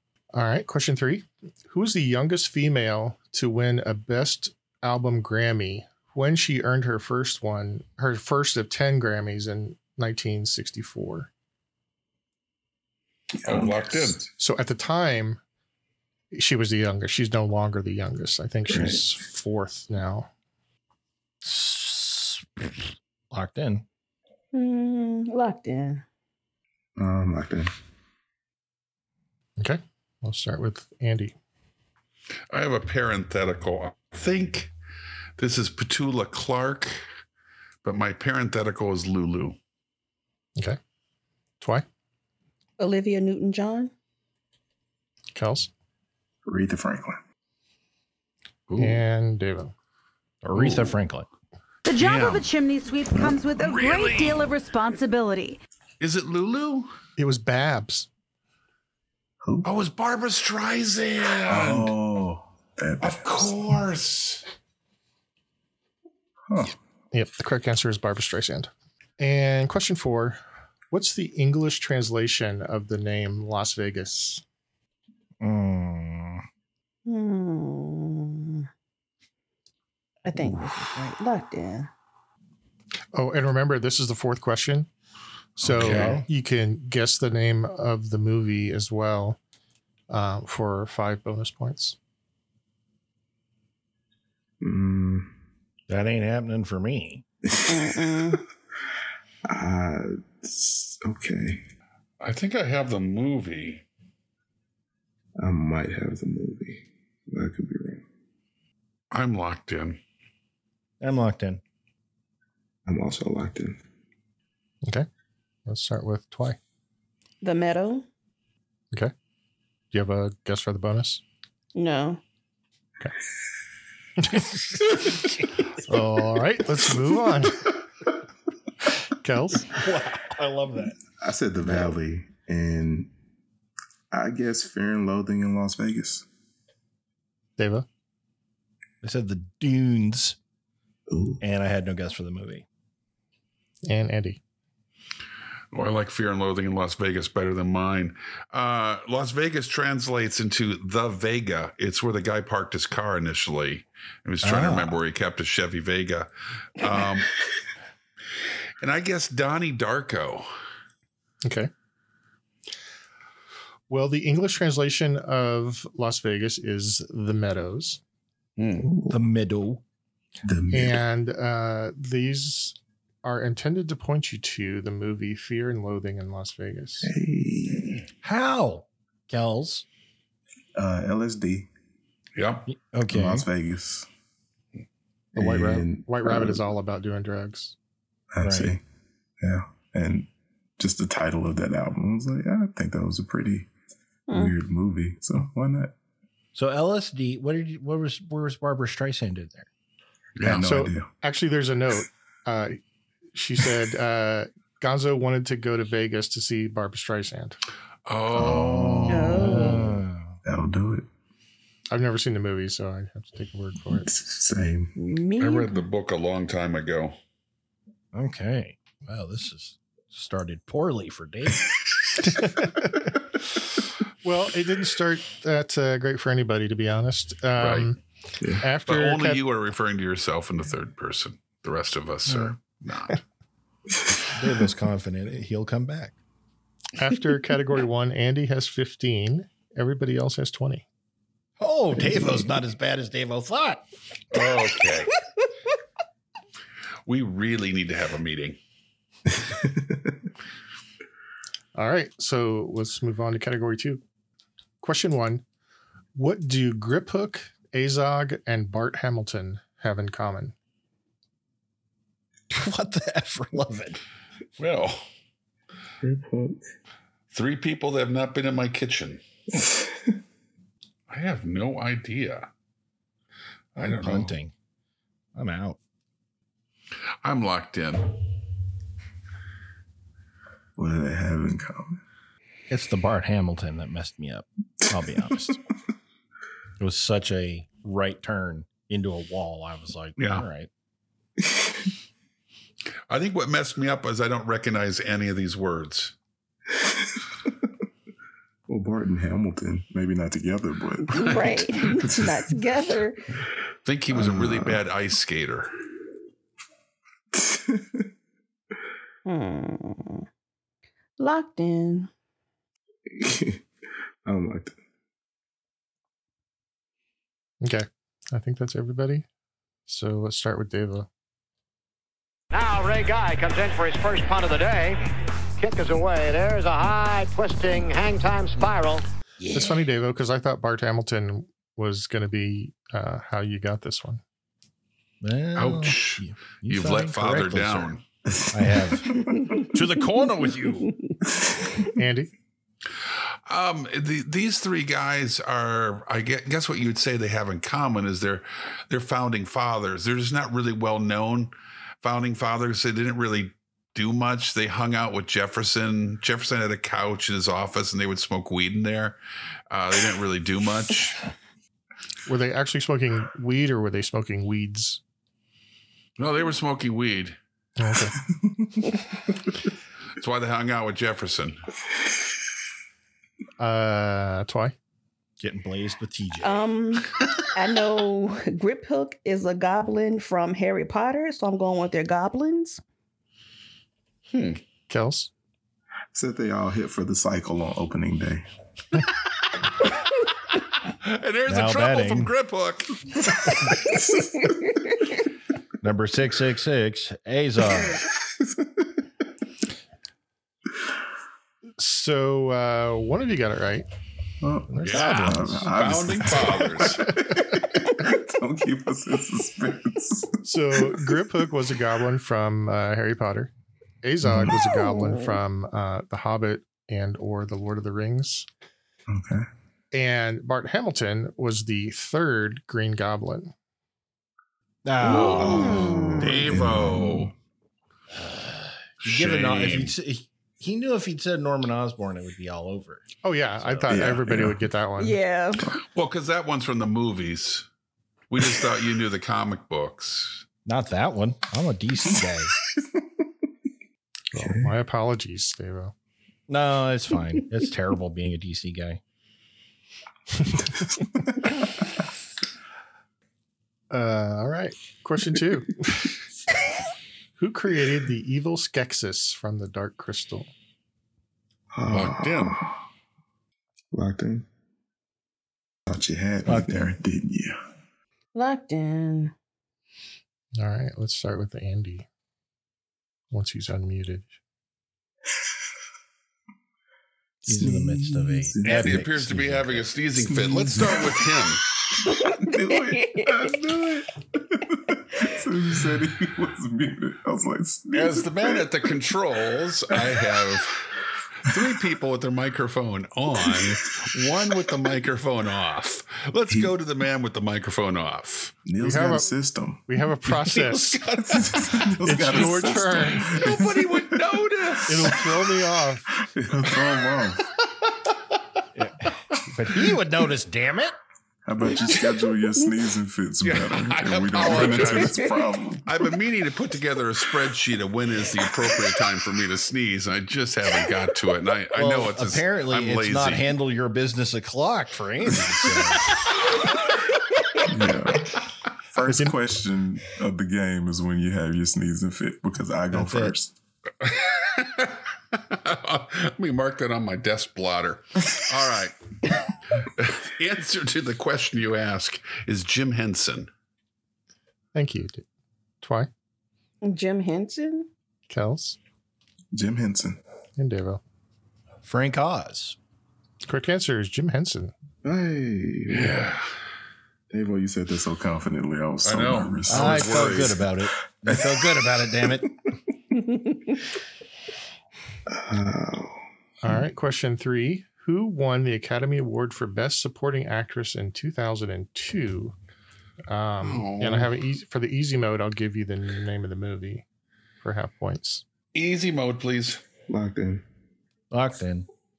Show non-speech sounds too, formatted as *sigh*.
All right, question three. Who is the youngest female to win a Best Album Grammy when she earned her first one, her first of 10 Grammys in 1964? Oh, I'm locked in. So at the time, she was the youngest. She's no longer the youngest. I think she's fourth now. Locked in. Mm, locked in. I'm locked in. Okay, we'll start with Andy. I have a parenthetical. I think this is Petula Clark, but my parenthetical is Lulu. Twy, Olivia Newton John. Kels Aretha Franklin. Ooh. and David. Aretha Ooh. Franklin. The job Yeah. of a chimney sweep comes with a Really? great deal of responsibility. Is it Lulu? It was Babs. Who? Oh, it's Barbara Streisand. Oh, that, Of course. Huh. Yep, the correct answer is Barbara Streisand. And question four What's the English translation of the name Las Vegas? Mm. Hmm. I think this is *sighs* right. Locked in. Oh, and remember, this is the fourth question. So Okay. you can guess the name of the movie as well uh, for five bonus points. Mm, That ain't happening for me. Mm-mm. uh, s- okay. I think I have the movie. I might have the movie. I could be wrong. I'm locked in. I'm locked in. I'm also locked in. Okay. Let's start with Twy. Do the meadow? you have a guess for the bonus? No. All right, let's move on. *laughs* Kels? Wow, I love that. I said the Valley, and I guess Fear and Loathing in Las Vegas. Deva? I said the dunes, Ooh, and I had no guess for the movie. And Andy. Oh, I like Fear and Loathing in Las Vegas better than mine. Uh, Las Vegas translates into the Vega. It's where the guy parked his car initially. I was trying to Ah. remember where he kept his Chevy Vega. Um, and I guess Donnie Darko. Okay. Well, the English translation of Las Vegas is the Meadows. Mm. The middle. the Middle. And uh, these are intended to point you to the movie Fear and Loathing in Las Vegas. Hey, How? Kells. uh, LSD, Yep. Okay. Las Vegas. The White Rabbit. And, White Rabbit uh, is all about doing drugs. I Right. see. Yeah. And just the title of that album. I was like, I think that was a pretty Hmm. weird movie. So why not? So LSD. What did you? What was? Where was Barbara Streisand in there? I had no So- idea. Actually, there's a note. Uh, she said uh, Gonzo wanted to go to Vegas to see Barbara Streisand. Oh. Oh. That'll do it. I've never seen the movie, so I have to take a word for it. Same. Me? I read the book a long time ago. Oh, Okay. Wow, this is started poorly for David. well, it didn't start that uh, great for anybody, to be honest. Um, Yeah. After But only Kath- you are referring to yourself in the third person. The rest of us are not. *laughs* Dave was confident he'll come back. *laughs* after category one, Andy has 15. Everybody else has 20. Oh, Davo's not as bad as Davo thought. Okay. we really need to have a meeting. All right, so let's move on to category two. Question one What do Grip Hook, Azog, and Bart Hamilton have in common? *laughs* What the ever love it. Well, three people that have not been in my kitchen. I have no idea. I don't *laughs* know. Hunting. I'm out. I'm locked in. *laughs* what do they have in common? It's the Bart Hamilton that messed me up. I'll be *laughs* honest. it was such a right turn into a wall. I was like, Yeah. all right. I think what messed me up is I don't recognize any of these words. Well, Bart and Hamilton, maybe not together, but *laughs* *laughs* *laughs* Right. *laughs* not together. think he was a really Uh. bad ice skater. Hmm. Locked in. I'm like, Okay, I think that's everybody. So let's start with Deva. Now Ray Guy comes in for his first punt of the day. Kick is away. There's a high twisting hang time spiral. It's funny, Deva, because I thought Bart Hamilton was going to be uh, how you got this one. Well, Ouch. you- You have thought let father incorrectly, down. *laughs* sir. I have. to the corner with you. Andy? Um, the, these three guys are, I guess, guess what you would say they have in common is they're, they're founding fathers. They're just not really well known founding fathers. They didn't really do much. They hung out with Jefferson. Jefferson had a couch in his office and they would smoke weed in there. Uh, they didn't really do much. Were they actually smoking weed or were they smoking weeds? No, they were smoking weed. Okay. That's why they hung out with Jefferson. *laughs* Uh, Twy. Getting blazed with TJ. Um, I know *laughs* *laughs* Grip Hook is a goblin from Harry Potter, so I'm going with their goblins. Kels. *laughs* Said they all hit for the cycle on opening day. And there's Now the trouble batting. from Grip Hook. Number 666, Azar. So uh, one of you got it right. Well, There's Yeah. um, obviously- *laughs* Founding fathers. Don't keep us *laughs* in suspense. So Grip Hook was a goblin from uh, Harry Potter. Azog was a goblin from uh, The Hobbit and or The Lord of the Rings. Okay. And Bart Hamilton was the third Green Goblin. Oh, *laughs* Devo. Ah. Given all, if Shame. he'd, s- he knew if he'd said Norman Osborn, it would be all over. Oh yeah, I So- thought Yeah, everybody yeah. would get that one. yeah. Well, because that one's from the movies. We just thought you knew the comic books. Not that one. I'm a DC *laughs* guy. Well, my apologies, Stavo. no, it's fine. It's terrible being a DC guy. Uh, all right. *laughs* Question two. Who created the evil Skeksis from the Dark Crystal? Locked in. Oh. Locked in. Thought you had Locked me there, didn't you? Locked *laughs* in. All right, let's start with Andy. Once he's unmuted. He's in the midst of a- And he Epic appears to be sneeze. having a sneezing fit. Let's start with him. *laughs* I knew it. I knew it. As soon as you said he was muted, I was like, As the man at the controls, I have three people with their microphone on, one with the microphone off. Let's go to the man with the microphone off. Neil's We have got a, a- system. *laughs* We have *laughs* a process. Neil's it's got a your system. turn. Nobody would *laughs* notice. It'll throw me off. It'll throw him off. But he would notice, damn it. How about you schedule your sneezing fits Yeah, better, I and we don't run into apologize. this problem. I've been meaning to put together a spreadsheet of when is the appropriate time for me to sneeze, and I just haven't got to it. And I, I know Well, it's apparently I'm it's lazy. not handle your business o'clock for *laughs* Andy. So. Yeah. First Again. question of the game is when you have your sneezing fit because I go That's it. first. Let me mark that on my desk blotter. All right. the answer to the question you ask is Jim Henson. Thank you. D- Twy, Jim Henson? Kels, Jim Henson. and Devo. Frank Oz. Correct answer is Jim Henson. Hey, Yeah. Davo, you said that so confidently. I was I so know. nervous. I I was felt worried. good about it. I felt good about it, damn it. Oh. All right, question three. Who won the Academy Award for Best Supporting Actress in 2002? Um, and I have an easy, for the easy mode, I'll give you the name of the movie for half points. Easy mode, please. Locked in. Locked in.